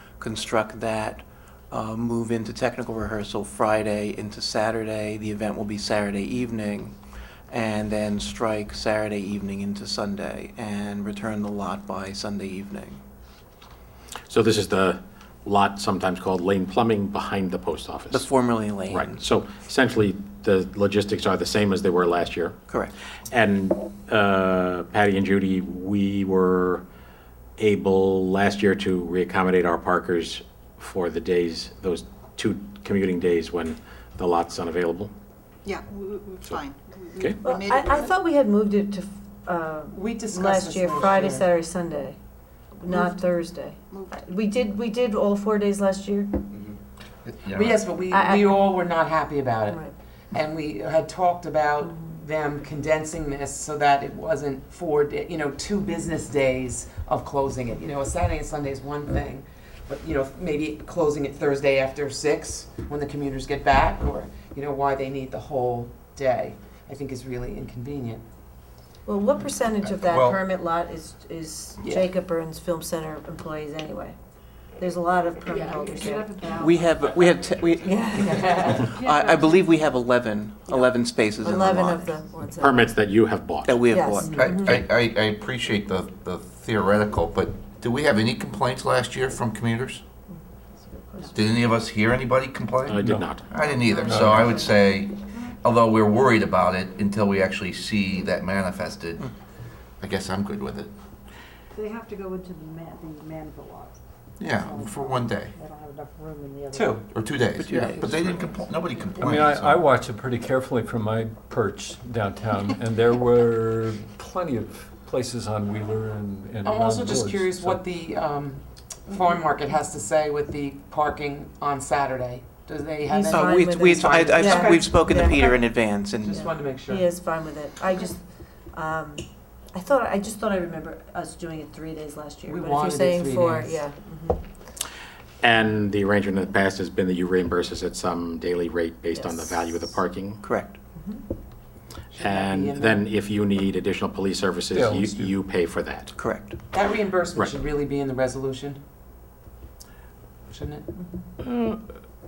construct that, uh, move into technical rehearsal Friday into Saturday. The event will be Saturday evening, and then strike Saturday evening into Sunday and return the lot by Sunday evening. So this is the lot sometimes called Lane Plumbing behind the post The office. formerly Lane. Right, so essentially, the logistics are the same as they were last year. Correct. And uh, Patty and Judy, we were able last year to reaccommodate our parkers for the days, those two commuting days when the lot's unavailable. Yeah, we- we- we're fine. We- we- Okay. we Well, made it I, I work. thought we had moved it to, uh, We discussed last this year, last Friday, year. Saturday, Sunday, not Moved. Thursday. Moved. We did, we did all four days last year? But yes, but we, I- I- we all were not happy about it. Right. Mm-hmm. And we had talked about them condensing this so that it wasn't four, da- you know, two business days of closing it. You know, a Saturday and Sunday is one thing, but, you know, maybe closing it Thursday after six when the commuters get back, or, you know, why they need the whole day, I think is really inconvenient. Well, what percentage of that Well- permit lot is, is Yeah. Jacob Burns Film Center employees anyway? There's a lot of permit holders there. We have, we have, te- we, Yeah, I, I believe we have 11, 11 spaces in the eleven of lot the ones. that- Permits that you have bought. that we have Yes. bought. I, I- I, I appreciate the, the theoretical, but do we have any complaints last year from commuters? Did any of us hear anybody I complain? did not. I didn't either, so I would say, although we're worried about it until we actually see that manifested, I guess I'm good with it. They have to go into the man, the manhole lot. Yeah, for one day, They don't have enough room in the other. Two. or two days, yeah, but they didn't complain, nobody I complained. mean, I, so- I watch it pretty carefully from my perch downtown, and there were plenty of places on Wheeler and, and I'm around also the just village, curious so- what the um, farm market has to say with the parking on Saturday. Do they have He's any? fine Uh, we, with we, it. I, I've, Yeah. we've spoken to Yeah. Peter in advance and Just wanted to make sure. He is fine with it. I just, um, I thought, I just thought I remember us doing it three days last year. We but if you're wanted it saying three four, days. Yeah. mm-hmm. And the arrangement in the past has been that you reimburse us at some daily rate based on the Yes. value of the parking. correct. Should that be And in there? then if you need additional police services, Yeah, let's you, do- you pay for that. Correct. That reimbursement Right. should really be in the resolution, shouldn't it?